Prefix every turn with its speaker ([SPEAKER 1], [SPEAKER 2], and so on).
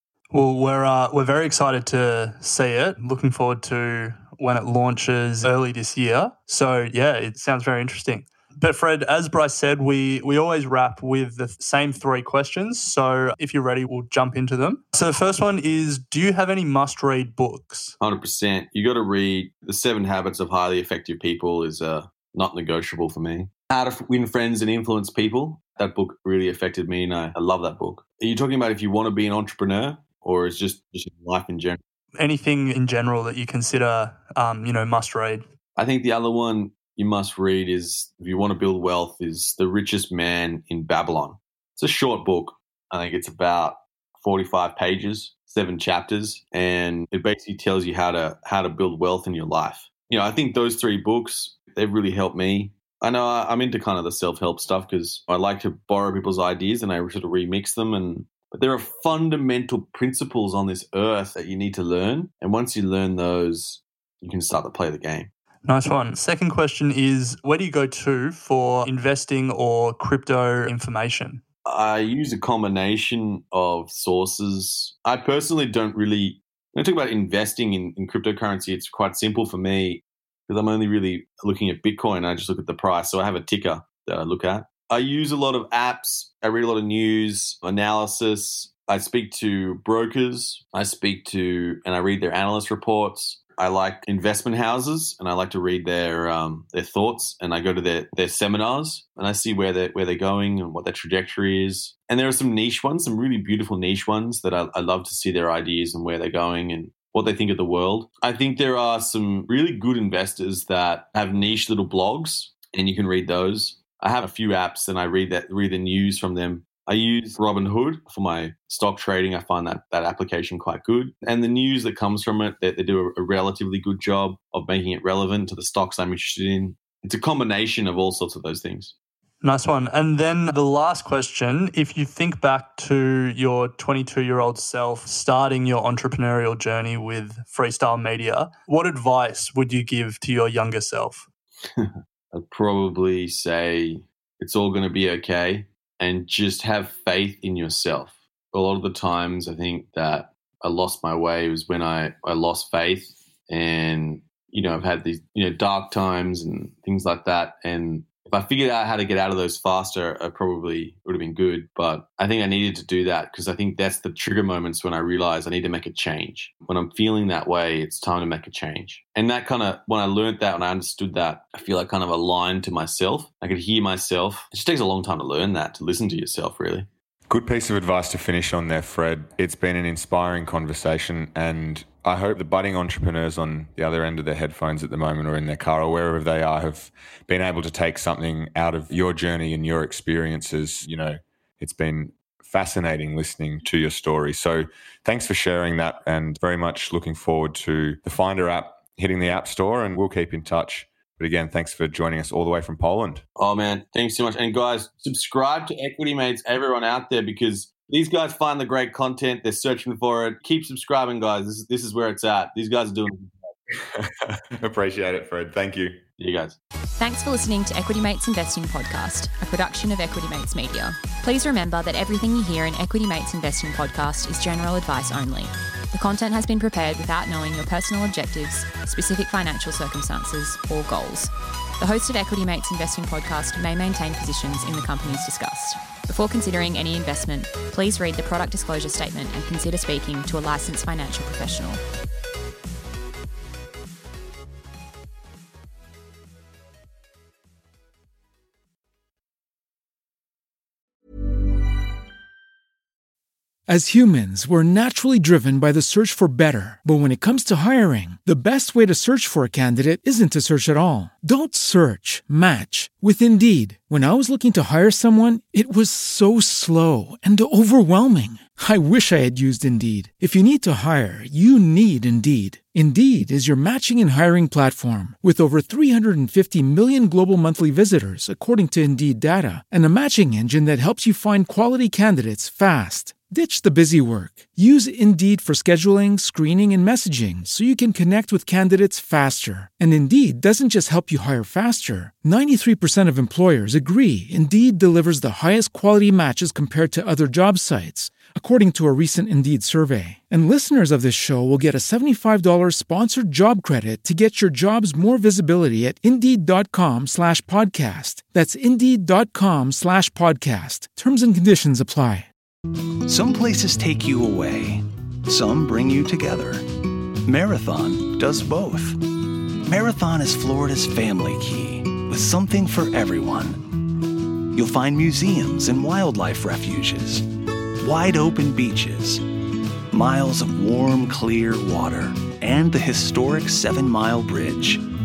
[SPEAKER 1] Well, we're uh, we're very excited to see it. Looking forward to when it launches early this year. So yeah, it sounds very interesting. But Fred, as Bryce said, we we always wrap with the same three questions. So if you're ready, we'll jump into them. So the first one is: Do you have any must-read books?
[SPEAKER 2] Hundred percent. You got to read the Seven Habits of Highly Effective People. Is uh, not negotiable for me. How to Win Friends and Influence People. That book really affected me, and I, I love that book. Are you talking about if you want to be an entrepreneur, or is just just life in general?
[SPEAKER 1] Anything in general that you consider, um, you know, must read.
[SPEAKER 2] I think the other one you must read is if you want to build wealth is The Richest Man in Babylon. It's a short book. I think it's about 45 pages, seven chapters, and it basically tells you how to how to build wealth in your life. You know, I think those three books they've really helped me. I know I'm into kind of the self help stuff because I like to borrow people's ideas and I sort of remix them and but there are fundamental principles on this earth that you need to learn. And once you learn those, you can start to play the game.
[SPEAKER 1] Nice one. Second question is where do you go to for investing or crypto information?
[SPEAKER 2] I use a combination of sources. I personally don't really, when I talk about investing in, in cryptocurrency, it's quite simple for me because I'm only really looking at Bitcoin. I just look at the price. So I have a ticker that I look at. I use a lot of apps. I read a lot of news, analysis. I speak to brokers. I speak to, and I read their analyst reports. I like investment houses and I like to read their um, their thoughts and I go to their, their seminars and I see where they're where they're going and what their trajectory is. And there are some niche ones, some really beautiful niche ones that I, I love to see their ideas and where they're going and what they think of the world. I think there are some really good investors that have niche little blogs and you can read those. I have a few apps and I read that read the news from them. I use Robinhood for my stock trading. I find that that application quite good. And the news that comes from it, they, they do a, a relatively good job of making it relevant to the stocks I'm interested in. It's a combination of all sorts of those things.
[SPEAKER 1] Nice one. And then the last question if you think back to your 22 year old self starting your entrepreneurial journey with freestyle media, what advice would you give to your younger self?
[SPEAKER 2] I'd probably say it's all going to be okay and just have faith in yourself. A lot of the times, I think that I lost my way was when I, I lost faith and you know, I've had these, you know, dark times and things like that. And if I figured out how to get out of those faster, I probably would have been good. But I think I needed to do that because I think that's the trigger moments when I realize I need to make a change. When I'm feeling that way, it's time to make a change. And that kind of, when I learned that, when I understood that, I feel like kind of aligned to myself. I could hear myself. It just takes a long time to learn that, to listen to yourself, really.
[SPEAKER 3] Good piece of advice to finish on there, Fred. It's been an inspiring conversation, and I hope the budding entrepreneurs on the other end of their headphones at the moment or in their car or wherever they are have been able to take something out of your journey and your experiences. You know, it's been fascinating listening to your story. So thanks for sharing that and very much looking forward to the Finder app hitting the App Store, and we'll keep in touch. But again, thanks for joining us all the way from Poland.
[SPEAKER 2] Oh man, thanks so much. And guys, subscribe to Equity Mates, everyone out there, because these guys find the great content. They're searching for it. Keep subscribing, guys. This is, this is where it's at. These guys are doing
[SPEAKER 3] Appreciate it, Fred. Thank you.
[SPEAKER 2] You guys.
[SPEAKER 4] Thanks for listening to Equity Mates Investing Podcast, a production of Equity Mates Media. Please remember that everything you hear in Equity Mates Investing Podcast is general advice only. The content has been prepared without knowing your personal objectives, specific financial circumstances, or goals. The host of Equity Mates Investing Podcast may maintain positions in the companies discussed. Before considering any investment, please read the product disclosure statement and consider speaking to a licensed financial professional.
[SPEAKER 5] As humans, we're naturally driven by the search for better. But when it comes to hiring, the best way to search for a candidate isn't to search at all. Don't search, match with Indeed. When I was looking to hire someone, it was so slow and overwhelming. I wish I had used Indeed. If you need to hire, you need Indeed. Indeed is your matching and hiring platform with over 350 million global monthly visitors, according to Indeed data, and a matching engine that helps you find quality candidates fast. Ditch the busy work. Use Indeed for scheduling, screening, and messaging so you can connect with candidates faster. And Indeed doesn't just help you hire faster. 93% of employers agree Indeed delivers the highest quality matches compared to other job sites, according to a recent Indeed survey. And listeners of this show will get a $75 sponsored job credit to get your jobs more visibility at Indeed.com slash podcast. That's Indeed.com slash podcast. Terms and conditions apply.
[SPEAKER 6] Some places take you away, some bring you together. Marathon does both. Marathon is Florida's family key with something for everyone. You'll find museums and wildlife refuges, wide open beaches, miles of warm, clear water, and the historic Seven Mile Bridge.